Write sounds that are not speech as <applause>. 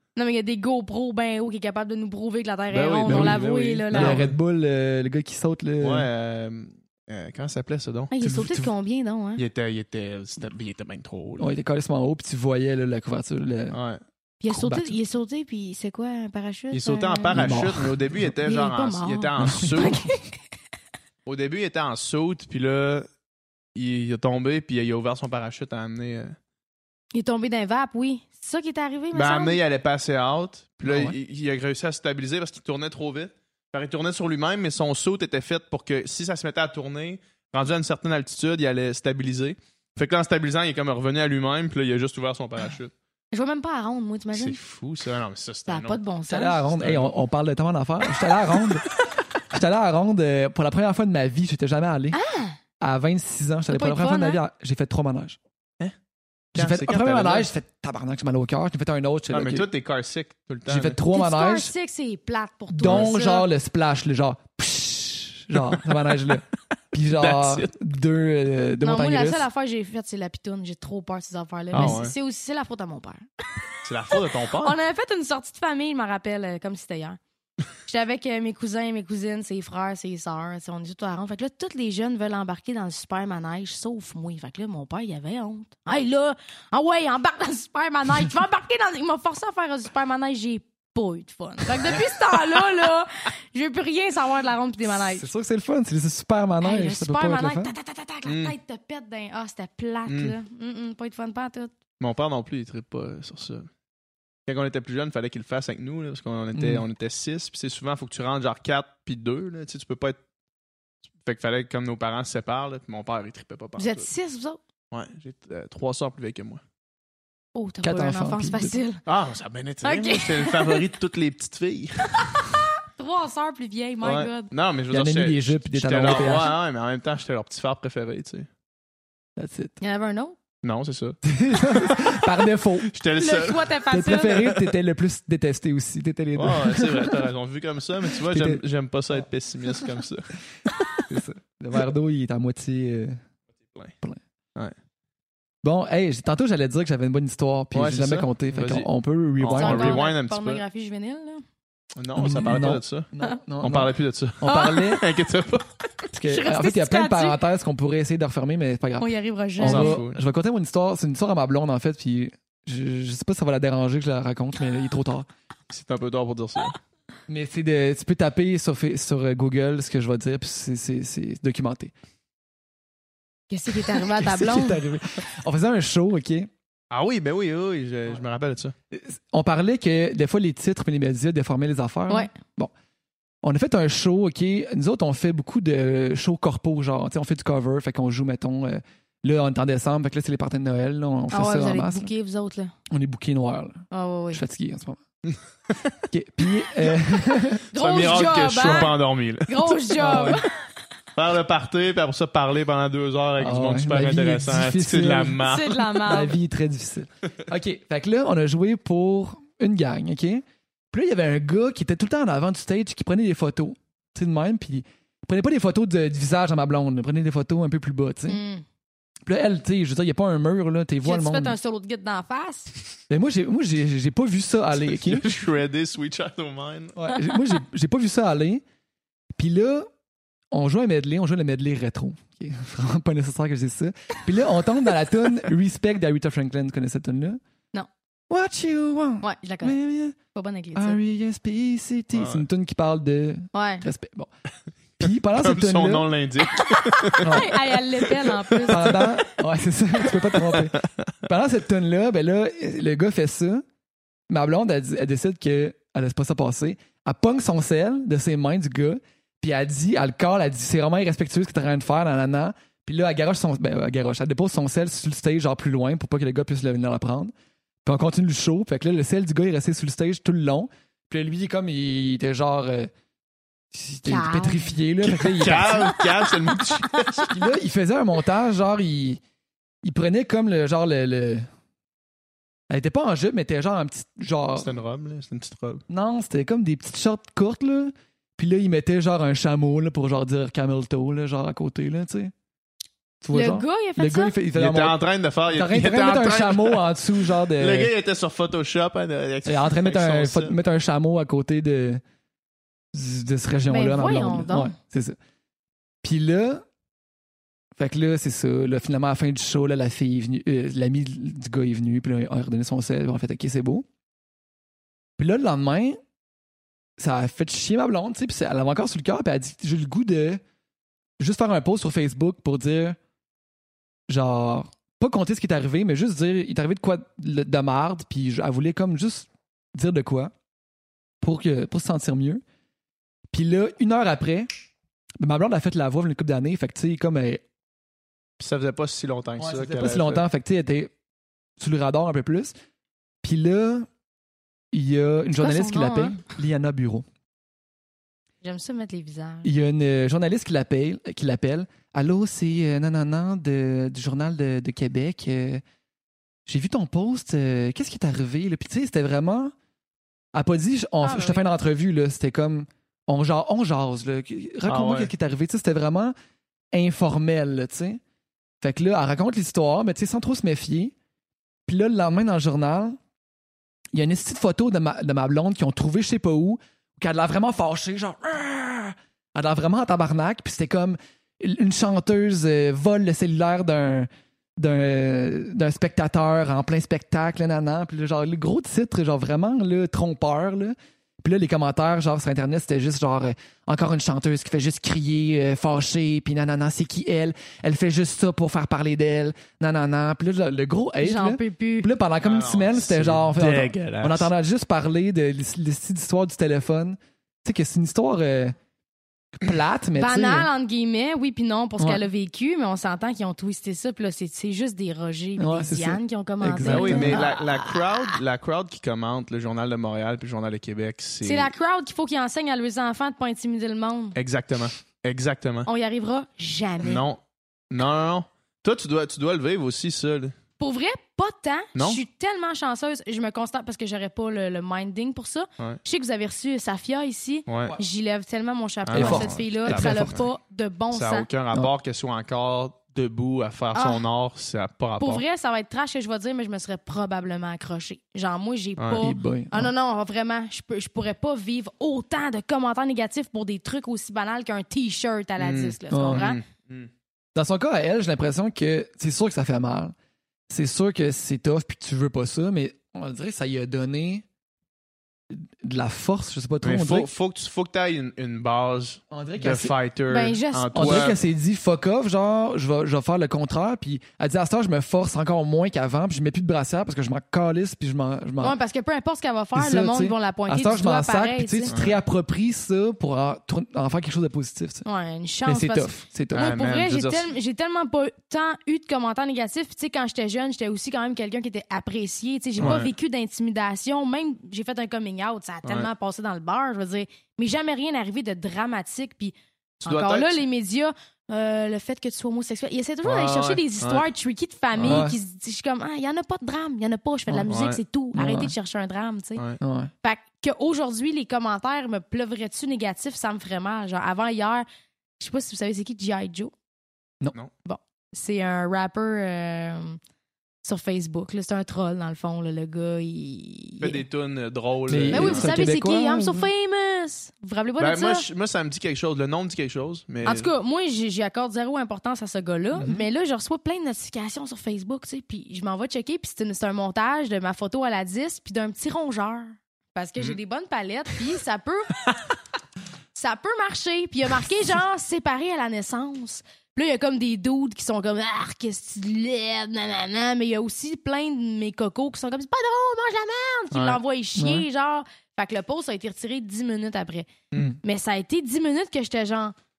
Non, mais il y a des GoPro ben haut qui est capable de nous prouver que la Terre Ben est oui, ronde. ben on oui, l'a ben avoué, oui. là. Dans là. le Red Bull, euh, le gars qui saute, là. Ouais, euh, euh, comment ça s'appelait ce don? Ah, il est Tu- sauté de tu- combien, donc? Hein? Il était, il était, c'était- il était bien trop. là. Ouais, il était carrément haut, puis tu voyais là, la couverture. le- Ouais. Il, a courbe sauté, battue. il est sauté, puis c'est quoi, un parachute? Il sautait en un- Il est parachute, mort. mais au début, il était Il est genre pas en, mort. il était en <laughs> saut. au début, il était en saut, puis là, il, il a tombé, puis il a ouvert son parachute à amener. euh, Il est tombé d'un vape, oui. C'est ça qui est arrivé, me Ben, semble? amené, il allait passer out. Puis là, Ah ouais? il, il a réussi à se stabiliser parce qu'il tournait trop vite. Fait il tournait sur lui-même, mais son saut était fait pour que si ça se mettait à tourner, rendu à une certaine altitude, il allait stabiliser. Fait que là, en stabilisant, il est comme revenu à lui-même, puis là, il a juste ouvert son parachute. Je vois même pas à ronde, moi, C'est t'imagines? fou, ça. Non, mais ça, c'est Ça un n'a pas de autre. bon sens. J'étais allé à Ronde. c'est Hey, un- on, on parle de tellement d'affaires. J'étais allé à <laughs> Ronde. J'étais allé à Ronde euh, pour la première fois de ma vie. J'étais jamais allé. À 26 ans, j'étais allé pour la Ah! pas eu de première fois de fun, ma vie. à- J'ai fait trois manèges. Hein? J'ai Quand- fait c'est un quand premier t'avais manège, l'âge? j'ai fait tabarnak, j'ai mal au cœur. J'ai fait un autre. j'étais Non, là, Ah, mais ok. toi, t'es car sick tout le temps. J'ai fait là. trois T'es-tu manèges, Star Six, c'est plate pour toi. dont ça. genre le splash, le genre. psh, Genre, ce <laughs> manège-là. Puis genre, That's deux, euh, deux non, moi, montagnes la russes. seule affaire que j'ai faite, c'est la pitoune. J'ai trop peur de ces affaires-là. Ah Mais c'est- ouais. C'est aussi c'est la faute à mon père. C'est la faute de ton père. On avait fait une sortie de famille, je m'en rappelle, euh, comme si <laughs> c'était hier. J'étais avec euh, mes cousins, mes cousines, ses frères, ses sœurs. tu sais, On est tous à rond. Fait que là, tous les jeunes veulent embarquer dans le super manège, sauf moi. Fait que là, mon père, il avait honte. Hey, là, ah ouais, embarque dans le super manège. Tu vas embarquer dans. Il m'a forcé à faire un super manège. J'ai pas eu de fun. Fait que depuis ce temps-là, là, je veux plus rien savoir de la ronde pis des manèges. C'est sûr que c'est le fun. C'est des super manèges. Hey, le ça peut super pas être le manège, fun. ta, ta, ta, ta, ta, la tête te pète d'un. Ah, c'était plate, Mm. là. Mm, mm, pas eu de fun, pas à tout. Mon père non plus, il ne pas euh, sur ça. Quand on était plus jeune, il fallait qu'il le fasse avec nous, là, parce qu'on était, Mm. on était six. Puis c'est souvent, il faut que tu rentres genre quatre, puis deux. Là, tu sais, tu peux pas être. Fait qu'il fallait que comme nos parents se séparent, là, puis mon père, il tripait pas par Vous êtes six, vous autres? Ouais, j'ai euh, trois soeurs plus vieilles que moi. Oh, t'as Quatre pas eu une enfants, enfance puis- facile. Ah, ça a bien été. Ok. Moi, J'étais le favori de toutes les petites <laughs> filles. Trois sœurs plus vieilles, my Ouais. God. Non, mais je Il y veux en a dire, mis des j'étais- jupes et des j'étais talons leur- au PH. ouais, ouais, mais en même temps, j'étais leur petit frère préféré, tu sais. That's <laughs> it. <laughs> Il y en avait un autre. Non, c'est ça. <laughs> Par défaut. J'étais le Le seul. choix t'es Tes facile. préférés, t'étais le plus détesté aussi. T'étais les deux. Ouais, ouais, c'est vrai, t'as raison. Vu comme ça, mais tu vois, T'étais- j'aime- j'aime pas ça être pessimiste comme ça. C'est ça. Le verre d'eau, il est à moitié euh, Plein. plein. Ouais. Bon, hey, j- tantôt j'allais dire que j'avais une bonne histoire, puis Ouais, j'ai c'est jamais ça. compté. Fait Vas-y. qu'on on peut On rewind. C'est Ouais, encore rewind la un petit peu. Pornographie juvénile, là. Non, ça parlait Non. pas de ça. Non, non, On non. parlait plus de ça. On <laughs> parlait Inquiète-toi pas. <laughs> parce Je suis que, en restée fait, il y a plein de statue. parenthèses qu'on pourrait essayer de refermer, mais c'est pas grave. On y arrivera On s'en jamais. va- fout. je vais conter mon histoire. C'est une histoire à ma blonde, en fait, puis je, je sais pas si ça va la déranger que je la raconte, mais il est trop tard. C'est un peu tard pour dire ça. Mais c'est de, tu peux taper sur, fa- sur euh, Google ce que je vais dire, puis c'est- c'est c'est documenté. Qu'est-ce qui est arrivé <laughs> à ta Qu'est-ce qui est blonde? arrivé? On faisait un show, OK? Ah oui, ben oui, oui, je, je me rappelle de ça. On parlait que des fois les titres et les médias déformaient les affaires. Ouais. On a fait un show, OK? Nous autres, on fait beaucoup de shows corpo, genre, tu sais, on fait du cover, fait qu'on joue, mettons, euh, là, on est en décembre, fait que là, c'est les parties de Noël, là, on fait Ah ouais, ça vous en allez masse. être bouqués, vous autres, là. là. On est bouqué noir, là. Ah ouais, Je suis ouais. fatigué en ce moment. OK. Puis, euh, <laughs> C'est un Grosse miracle job, que je suis hein? pas endormi. là. Grosse ah ouais. job! Faire le party, puis après ça, parler pendant deux heures avec Ah du monde ouais, super la vie est intéressant. difficile. C'est de la merde. <laughs> C'est de La la merde. vie est très difficile. OK. Fait que là, on a joué pour une gang, OK? Puis là, il y avait un gars qui était tout le temps en avant du stage qui prenait des photos. Tu sais, de même. Puis il prenait pas des photos de, du visage à ma blonde. Il prenait des photos un peu plus bas, tu sais. Mm. Puis là, elle, tu sais, je veux dire, il n'y a pas un mur, là. Tu vois le J'ai-tu monde. fait un solo de guide d'en face? Mais moi, j'ai, moi, j'ai, j'ai pas vu <laughs> ça aller, OK? Je suis ready, Sweet Shadow Mine. Ouais, j'ai- moi, j'ai, j'ai pas vu ça aller. Puis là, on joue un medley, on joue le medley rétro. OK, <laughs> Vraiment pas nécessaire que je dise ça. Puis là, on tombe dans la tune Respect d'Aretha Franklin. Tu connais cette tune-là? Non. What you want? Ouais, je la connais. Maybe Pas bonne avec les titres. R-E-S-P-E-C-T. Ouais. C'est une tune qui parle de Ouais. respect. Bon. Puis pendant cette Comme son tune-là. nom l'indique. Hey, hey, elle <laughs> l'épelle, en plus. pendant... Ouais, c'est ça, tu peux pas te tromper. Pendant cette tune là ben là, le gars fait ça. Ma blonde, elle, dit- elle décide qu'elle laisse pas ça passer. Elle pogne son sel de ses mains du gars, puis elle dit, elle le colle, elle dit, c'est vraiment irrespectueux ce que t'es en train de faire, nanana. Puis là, elle garoche son... Ben, elle garoche, elle dépose son sel sur le stage, genre plus loin, pour pas que le gars puisse le- venir le prendre. Puis on continue le show. Fait que là, le sel du gars est resté sur le stage tout le long. Puis là, lui, comme, il était genre... euh, il était Calme. pétrifié, là. Fait que là, il est <laughs> Calme, calme, c'est le mot que tu- Ah. puis là, il faisait un montage, genre, il, il prenait comme le genre le. le- Elle était pas en jupe, mais était genre un petit. Genre. C'était une robe, là. C'était une petite robe. Non, c'était comme des petites shorts courtes, là. Puis là, il mettait genre un chameau, là, pour genre dire camel toe, là, genre à côté, là, tu sais. Tu vois, Le genre. gars, il a fait le ça? gars, il, fait, il Il faisait un était montage. en train de faire. Il, Il il était en train de mettre un chameau en dessous, genre de. Le gars, il était sur Photoshop. hein, avec- il est en train de mettre un, avec faut son sel. mettre un chameau à côté de, du- de cette région-là. Ben, dans le voyons monde, là. donc. Ouais, c'est ça. Puis là, fait que là, c'est ça. Là, finalement, à la fin du show, là, la fille est venue, euh, l'ami du gars est venu, puis là, on a redonné son sel. On a fait, OK, c'est beau. Puis là, le lendemain, ça a fait chier ma blonde, tu sais, puis c'est- elle avait encore sur le cœur, puis elle a dit, j'ai le goût de juste faire un post sur Facebook pour dire, genre, pas compter ce qui est arrivé, mais juste dire, il est arrivé de quoi de, de marde, puis je- elle voulait comme juste dire de quoi pour, que, pour se sentir mieux. Puis là, une heure après, ben, ma blonde a fait la voix une couple d'années. Fait que, tu sais, comme elle, Puis ça faisait pas si longtemps que ça. ça faisait qu'elle pas si avait fait. longtemps, fait que, tu sais, elle était sous le radar un peu plus. Puis là, il y a une quoi journaliste son qui nom, l'appelle, hein? Liana Bureau. J'aime ça mettre les visages. Il y a une euh, journaliste qui l'appelle, qui l'appelle. Allô, c'est euh, nanana de- du journal de, de Québec. Euh, J'ai vu ton post. euh, Qu'est-ce qui est arrivé? là? Puis tu sais, c'était vraiment. Elle a pas dit, je, on- Ah, je te oui. fais une entrevue. là. C'était comme, on, ja- on jase. là. Raconte-moi Ah, ouais. ce qui est arrivé. Tu sais, C'était vraiment informel. là, tu sais. Fait que là, elle raconte l'histoire, mais tu sais, sans trop se méfier. Puis là, le lendemain, dans le journal, il y a une petite photo de ma, de ma blonde qu'ils ont trouvé je sais pas où, qu'elle a l'air vraiment fâchée, genre. Ah! Elle a l'air vraiment en tabarnak, puis c'était comme une chanteuse euh, vole le cellulaire d'un d'un d'un spectateur en plein spectacle, nanan. Puis là, genre, le gros titre, genre vraiment là, trompeur, là. Puis là, les commentaires, genre, sur Internet, c'était juste genre, euh, encore une chanteuse qui fait juste crier, euh, fâchée, puis nanana, c'est qui elle? Elle fait juste ça pour faire parler d'elle, nanana. Puis là, le- le gros hate, là. J'en peux plus. Puis là, pendant comme Ah une non, semaine, c'était c'est genre. on- dégueulasse. On entendait juste parler de l'his- l'his- l'histoire du téléphone. Tu sais, que c'est une histoire euh, plate, mais tu sais. euh, Banal, entre guillemets, oui puis non, pour ce Ouais. qu'elle a vécu, mais on s'entend qu'ils ont twisté ça, puis là, c'est- c'est juste des Roger et Ouais, des c'est ça. Diane qui ont commenté. Exact. Ben oui, là. mais la, la crowd, la crowd qui commente le Journal de Montréal puis le Journal de Québec, c'est. C'est la crowd qu'il faut qu'ils enseignent à leurs enfants de pas intimider le monde. Exactement. Exactement. On y arrivera jamais. Non. Non, non, non. Toi, tu dois, tu dois le vivre aussi, ça. là. Pour vrai, pas tant. Non? Je suis tellement chanceuse. Je me constate parce que j'aurais pas le, le minding pour ça. Ouais. Je sais que vous avez reçu Safia ici. Ouais. J'y lève tellement mon chapeau Ah, elle est à forte. cette fille-là. Elle est Ça très n'a forte. pas de bon Ça n'a sens. aucun rapport qu'elle soit encore debout à faire son art. Ça n'a pas rapport. Ah. Pour vrai, ça va être trash que je vais dire, mais je me serais probablement accrochée. Genre, moi, j'ai Ouais. pas. Eh boy. Ah non, non, vraiment, je, peux, je pourrais pas vivre autant de commentaires négatifs pour des trucs aussi banals qu'un T-shirt à la Mm. disque, là, tu Ah, comprends? Mm. Mm. Dans son cas, à elle, j'ai l'impression que c'est sûr que ça fait mal. C'est sûr que c'est tough puis que tu veux pas ça, mais on dirait que ça lui a donné de la force, je sais pas trop. Mais on dirait, faut, faut que tu faut que t'ailles une, une base on dirait de qu'elle s'est- fighter Ben, j'espère. en on dirait toi. qu'elle s'est dit fuck off, genre je vais, je vais faire le contraire, puis elle dit à ce temps je me force encore moins qu'avant, puis je mets plus de brassière parce que je m'en calisse, puis je m'en. je m'en- Ouais, parce que peu importe ce qu'elle va faire, C'est ça, le monde, tu sais. ils vont la À pointer ce temps, du je doigt m'en sac, pareil, puis tu sais, tu tu te réappropries ça pour en, tourner- en faire quelque chose de positif. tu sais. sais. Ouais, une Mais chance. c'est parce- tough, c'est tough. Moi, Ah, pour man, vrai, je veux j'ai dire, tel- j'ai tellement pas eu- tant eu de commentaires négatifs. Puis, Tu sais, quand j'étais jeune, j'étais aussi quand même quelqu'un qui était apprécié. Tu sais, j'ai pas Ouais. vécu d'intimidation. Même, j'ai fait un coming out. Ça a tellement passé dans le bar, je veux dire. Mais jamais rien arrivé de dramatique. Puis, Tu dois encore être- là, les médias, euh, le fait que tu sois homosexuel, ils essaient toujours Ouais, d'aller chercher ouais, des histoires tricky de famille. Ouais. Qui, se disent- je suis comme, Ah, il y en a pas de drame. Il y en a pas. Je fais de la Ouais. Ouais. musique, c'est tout. Ouais. Arrêtez de chercher un drame, tu sais. Ouais. Ouais. Fait qu'aujourd'hui, les commentaires me pleuvraient-tu négatif, ça me ferait mal. Genre, avant hier, je sais pas si vous savez c'est qui G.I. Joe. Non. Non. Bon, c'est un rapper euh, sur Facebook. là. C'est un troll, dans le fond. là. Le gars, il. Fais des tunes euh, drôles. Mais- euh, Ben oui, Euh, vous c'est un savez c'est qui? Québécois, I'm so ou- famous! Vous vous rappelez pas Ben, de moi, ça? je- moi, ça me dit quelque chose. Le nom me dit quelque chose. Mais... En tout cas, moi, j'y j'y accorde zéro importance à ce gars-là. Mhm. Mais là, je reçois plein de notifications sur Facebook, tu sais. Puis je m'en vais checker. Puis c'est une- c'est un montage de ma photo à la 10 puis d'un petit rongeur. Parce Mhm. que j'ai des bonnes palettes. Puis ça peut. <laughs> ça peut marcher. Puis il a marqué, genre, séparé à la naissance. Puis là, il y a comme des dudes qui sont comme, ah, qu'est-ce que tu lèves, nanana. Mais il y a aussi plein de mes cocos qui sont comme, c'est pas drôle, mange la merde, qui Ouais. l'envoient chier, genre. Fait que le post a été retiré 10 minutes après. Mm. Hmm. Mais ça a été 10 minutes que j'étais genre,